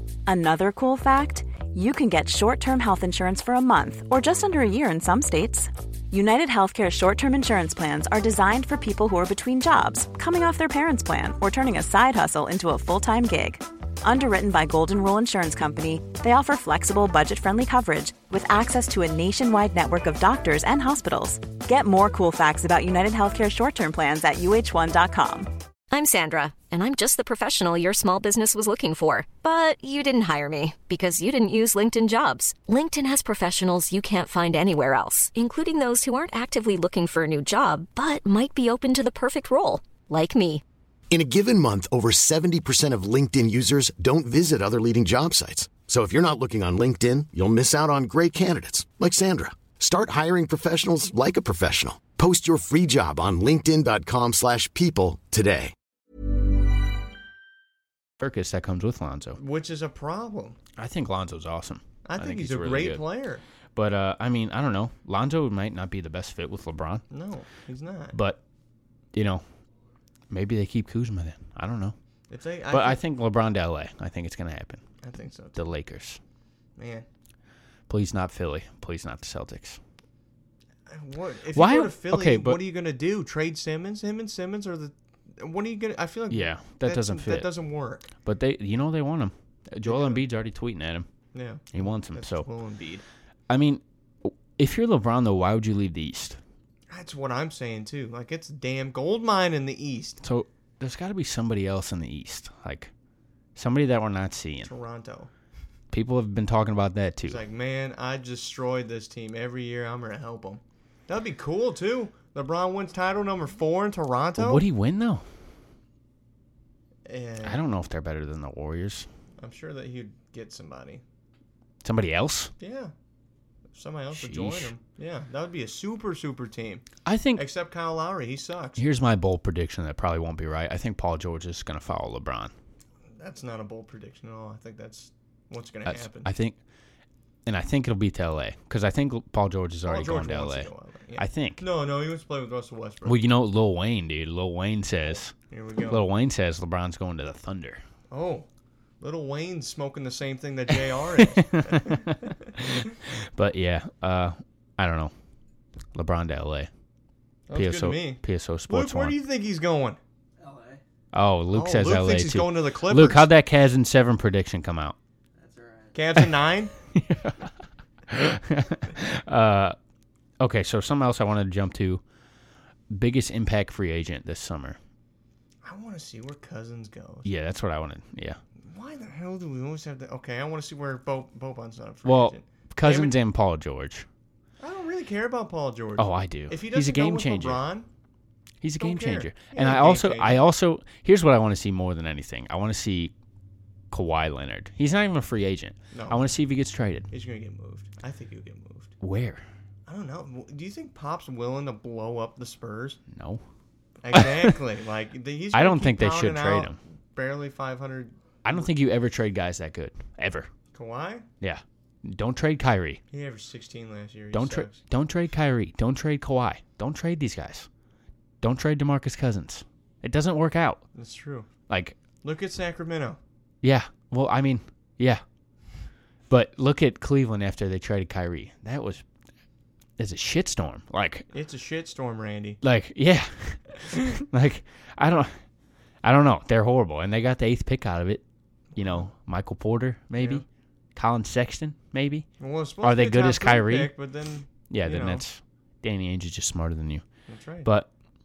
Another cool fact you can get short term health insurance for a month or just under a year in some states. United Healthcare short term insurance plans are designed for people who are between jobs, coming off their parents' plan, or turning a side hustle into a full time gig. Underwritten by Golden Rule Insurance Company, they offer flexible, budget friendly coverage with access to a nationwide network of doctors and hospitals. Get more cool facts about United Healthcare short term plans at uh1.com. I'm Sandra, and I'm just the professional your small business was looking for. But you didn't hire me because you didn't use LinkedIn jobs. LinkedIn has professionals you can't find anywhere else, including those who aren't actively looking for a new job but might be open to the perfect role, like me. In a given month, over 70% of LinkedIn users don't visit other leading job sites. So if you're not looking on LinkedIn, you'll miss out on great candidates like Sandra. Start hiring professionals like a professional. Post your free job on linkedin.com/people slash people today. circus that comes with Lonzo. which is a problem. I think Lonzo's awesome. I, think, he's, a really great good. player. But uh, I mean, I don't know. Lonzo might not be the best fit with LeBron, No, he's not. but you know, maybe they keep Kuzma then. I don't know. If they, But I think LeBron to LA. I think it's gonna happen. I think so. Too. The Lakers. Man, Please not Philly. Please not the Celtics. what if Why- you go to Philly? okay, but- what are you gonna do? Trade Simmons? Him and Simmons are the. What are you gonna? I feel like Yeah, that that's- doesn't That fit. doesn't work. But they, you know, they want him. Joel Embiid's already tweeting at him. Yeah, He wants him. that's so Joel Embiid. I mean, if you're LeBron though, why would you leave the East? That's what I'm saying too. Like it's a damn gold mine in the East, So there's got to be somebody else in the East, like somebody that we're not seeing. Toronto. People have been talking about that too. He's like, man, I destroyed this team every year. I'm gonna help them. That'd be cool too. LeBron wins title number four in Toronto. Would he win though? And I don't know if they're better than the Warriors. I'm sure that he'd get somebody. Somebody else? Yeah. Somebody else would join Sheesh. him. Yeah, that would be a super super team. I think. Except Kyle Lowry, he sucks. Here's my bold prediction that probably won't be right. I think Paul George is going to follow LeBron. That's not a bold prediction at all. I think that's what's going to That's, happen. I think, and I think it'll be to LA because I think Paul George is Paul already George going to wants LA. to go out there, yeah. I think. No, no, he wants to play with Russell Westbrook. Well, you know Lil Wayne, dude. Lil Wayne says. Here we go. Lil Wayne says LeBron's going to the Thunder. oh, little Wayne's smoking the same thing that Jr. is. But yeah, uh, I don't know. LeBron to LA. Sounds good to PSO me. PSO Sports Luke, where One. do you think he's going? oh, Luke Oh, says Luke LA thinks he's too. going to the Clippers. Luke, how'd that Cavs and Seven prediction come out? Cavs in nine. uh, okay, so something else I wanted to jump to. Biggest impact free agent this summer. I want to see where Cousins goes. Yeah, that's what I wanted. Yeah. Why the hell do we always have that? Okay, I want to see where Bo- Boban's not a free Well, agent. Cousins and Paul George. I don't really care about Paul George. Oh, I do. If he doesn't He's a go game with changer. LeBron, He's a Don't game care. changer. Yeah, and I he's a game also I changer. also here's what I want to see more than anything. I want to see Kawhi Leonard. He's not even a free agent. No. I want to see if he gets traded. he's gonna get moved. I think he'll get moved. Where? I don't know. Do you think Pop's willing to blow up the Spurs? No. Exactly. like the- he's. I gonna don't keep think they should pounding trade out him. Barely 500. I don't think you ever trade guys that good. Ever. Kawhi. Yeah. Don't trade Kyrie. He averaged 16 last year. He Don't trade sucks. don't trade Kyrie. Don't trade Kawhi. Don't trade these guys. Don't trade DeMarcus Cousins. It doesn't work out. That's true. Like, Look at Sacramento. yeah. Well, I mean, yeah. But look at Cleveland after they traded Kyrie. That was is a shitstorm. Like It's a shitstorm, Randy. like yeah like i don't i don't know they're horrible and they got the eighth pick out of it you know michael porter maybe Yeah. colin sexton maybe Well, it's supposed Are to they be a good top as three Kyrie? pick, but then. yeah you then know, that's danny ainge is just smarter than you That's right. but